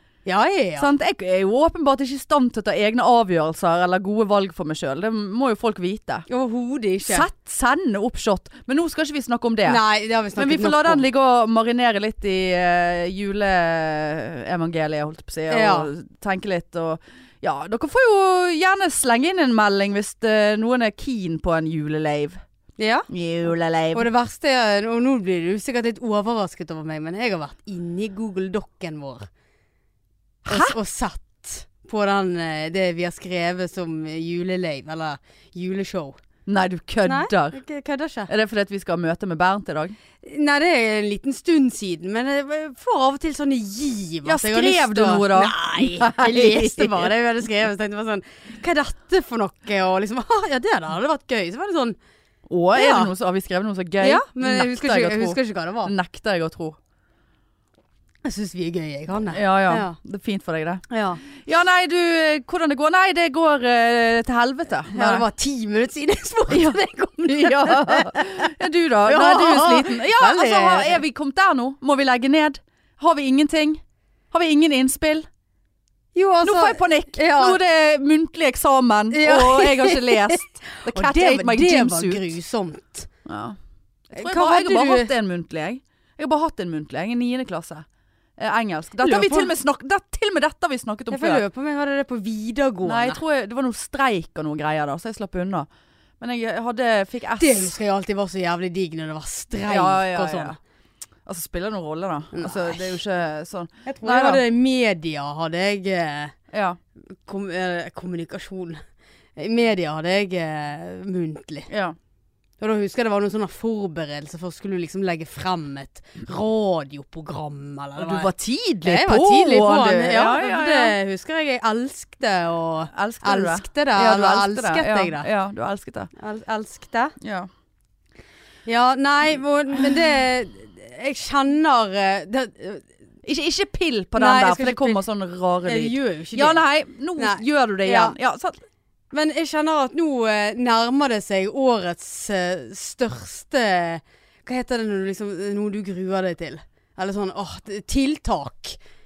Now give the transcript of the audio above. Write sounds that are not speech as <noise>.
Ja, ja, ja. Sant? Jeg er jo åpenbart ikke i stand til å ta egne avgjørelser eller gode valg for meg sjøl. Det må jo folk vite. Overhodet ikke. Sett, send opp shot. Men nå skal ikke vi snakke om det. Nei, det har vi snakket Men vi får la nok om. den ligge og marinere litt i eh, juleevangeliet, holdt jeg på å si. Og Ja. tenke litt og Ja, dere får jo gjerne slenge inn en melding hvis eh, noen er keen på en juleleiv. Ja. Juleleiv. Og det verste er, og nå blir du sikkert litt overrasket over meg, men jeg har vært inni Google Doc-en vår. Og, og sett på den, eh, det vi har skrevet som juleleiv, eller juleshow. Nei, du kødder. Nei, jeg kødder ikke. Er det fordi at vi skal ha møte med Bernt i dag? Nei, det er en liten stund siden, men jeg får av og til sånne giv. Ja, at jeg har lyst skrev du til å- noe da? <laughs> Nei, jeg leste bare det vi hadde skrevet. Så tenkte jeg bare sånn, hva er dette for noe? Og liksom, <laughs> «Ah, ja det der hadde vært gøy. Så var det sånn, Og er Ja. det noe så, har vi skrevet noe så gøy? ja, men jeg Nekter husker, ikke, jeg å jeg tro. husker ikke hva det var. Nekter jeg å tro. Jeg syns vi er gøy, jeg, Hanne. Ja, ja. Ja. Det er fint for deg, det. Ja. Ja, nei, du eh, Hvordan det går? Nei, det går eh, til helvete. ja, det var ti minutter siden jeg spurte Ja. deg om det. <laughs> ja. ja, du da? Ja. Nei, du er sliten. Ja, Veldig. altså, har, er vi kommet der nå? Må vi legge ned? Har vi ingenting? Har vi ingen innspill? Jo, altså, Nå får jeg panikk! Ja. Nå er det muntlig eksamen, Ja. og jeg har ikke <laughs> lest. The Og cat det, ate my det gym var suit. grusomt. Ja. Jeg, Hva tror jeg, bare, jeg hadde har bare du- hatt en muntlig, jeg. Jeg har bare hatt en muntlig, jeg. I niende klasse. Eh, engelsk. Dette Lurer har vi på- til og med snakket det, Til og med dette har vi snakket om Jeg før. lurer på om jeg hadde det på videregående. Nei, jeg tror jeg, det var noe streik og noe greier da, så jeg slapp unna. Men jeg, jeg hadde, fikk S. Det husker jeg alltid var så jævlig digg når det var streik Ja, ja, og sånn. ja. Altså, spiller det noen rolle da? Altså, Nei. det er jo ikke sånn. Jeg tror Nei jeg da. hadde media hadde jeg eh, Ja, kom, eh, Kommunikasjon. I Media hadde jeg eh, muntlig. ja. Og da husker jeg det var noen sånne forberedelser for skulle du liksom legge frem et radioprogram eller Og du var tidlig jeg på, var tidlig på du. den. Ja, Ja, ja, ja. Det husker jeg. Jeg elskte å Elsket du det? Elskte det, Ja, du eller elsket elsket ja, jeg det? Ja, du elsket det. El elskte? Ja. Ja, nei, og- men det Jeg kjenner eh, det, Ikke, ikke pill på den Nei, der, jeg skal for det ikke kommer sånne rare Jeg lyd. gjør jo ikke Ja, det. nei, nå Nei. gjør du det Ja. igjen. Ja, sant. Men jeg kjenner at nå eh, nærmer det seg årets eh, største Hva heter det når du liksom Noe du gruer deg til? Eller sånn åh, t- tiltak.